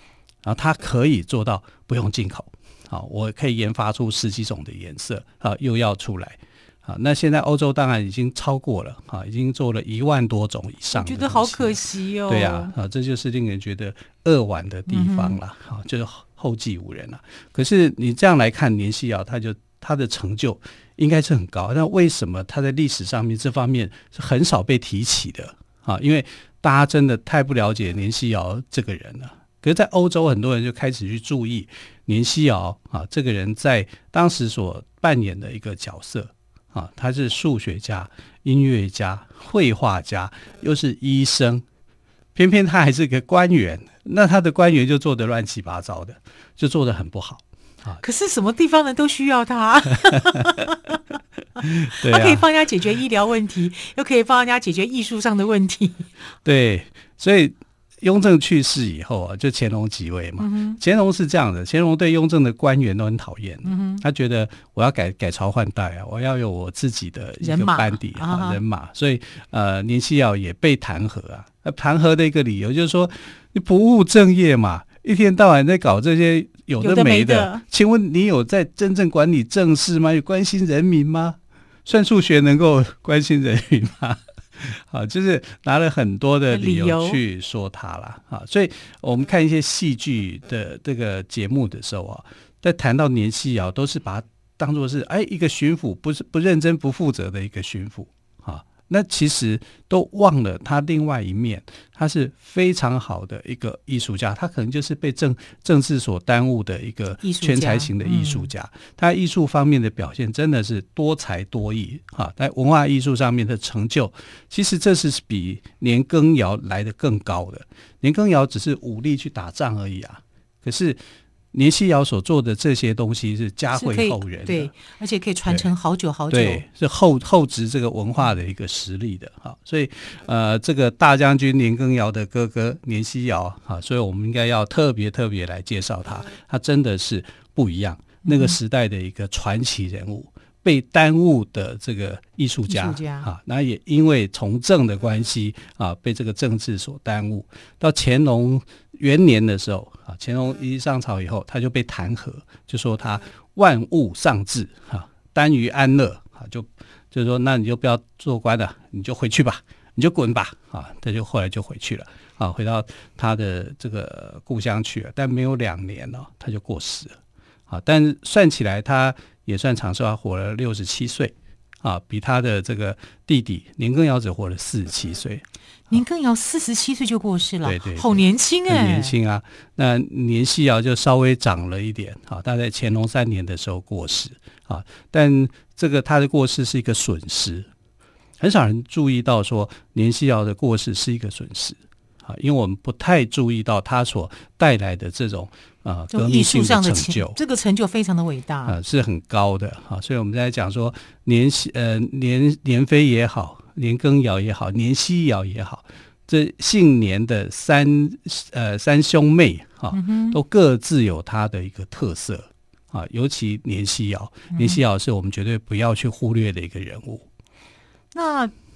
然后它可以做到不用进口。好，我可以研发出十几种的颜色，啊，釉药出来，啊，那现在欧洲当然已经超过了，啊，已经做了一万多种以上。觉得好可惜哦。对呀，啊，这就是令人觉得扼腕的地方了，啊，就是后继无人了。可是你这样来看，年希尧他就他的成就应该是很高，那为什么他在历史上面这方面是很少被提起的？啊，因为大家真的太不了解年希尧这个人了。可是，在欧洲，很多人就开始去注意年希尧啊，这个人在当时所扮演的一个角色啊，他是数学家、音乐家、绘画家，又是医生，偏偏他还是个官员，那他的官员就做得乱七八糟的，就做得很不好啊。可是什么地方人都需要他，对啊，他可以帮人家解决医疗问题，又可以帮人家解决艺术上的问题。对，所以。雍正去世以后啊，就乾隆即位嘛。嗯、乾隆是这样的，乾隆对雍正的官员都很讨厌。嗯、他觉得我要改改朝换代啊，我要有我自己的一个班底啊、人马。所以呃，年希尧也被弹劾啊。弹劾的一个理由就是说，你不务正业嘛，一天到晚在搞这些有的没的。没的请问你有在真正管理政事吗？有关心人民吗？算数学能够关心人民吗？好，就是拿了很多的理由去说他了啊，所以我们看一些戏剧的这个节目的时候啊，在谈到年希尧，都是把它当做是哎一个巡抚，不是不认真、不负责的一个巡抚啊。那其实都忘了他另外一面，他是非常好的一个艺术家，他可能就是被政政治所耽误的一个全才型的艺术家。嗯、他艺术方面的表现真的是多才多艺哈，在文化艺术上面的成就，其实这是比年羹尧来的更高的。年羹尧只是武力去打仗而已啊，可是。年希尧所做的这些东西是嘉惠后人，对，而且可以传承好久好久，对，是后后植这个文化的一个实力的哈。所以呃，这个大将军年羹尧的哥哥年希尧哈，所以我们应该要特别特别来介绍他，他真的是不一样，那个时代的一个传奇人物，嗯、被耽误的这个艺术家啊，那也因为从政的关系啊，被这个政治所耽误，到乾隆。元年的时候啊，乾隆一上朝以后，他就被弹劾，就说他万物丧志哈，耽于安乐啊，就就是说，那你就不要做官了，你就回去吧，你就滚吧啊，他就后来就回去了啊，回到他的这个故乡去了，但没有两年呢，他就过世了啊，但算起来他也算长寿，他活了六十七岁啊，比他的这个弟弟年羹尧只活了四十七岁。年羹尧四十七岁就过世了，对对，好年轻哎，很年轻啊。那年希尧就稍微长了一点，啊，大概乾隆三年的时候过世，啊，但这个他的过世是一个损失，很少人注意到说年希尧的过世是一个损失，啊，因为我们不太注意到他所带来的这种啊革命性的成就，这个成就非常的伟大，啊，是很高的，啊，所以我们在讲说年希呃年年妃也好。年羹尧也好，年希尧也好，这姓年的三呃三兄妹哈、啊，都各自有他的一个特色啊。尤其年希尧，年希尧是我们绝对不要去忽略的一个人物。那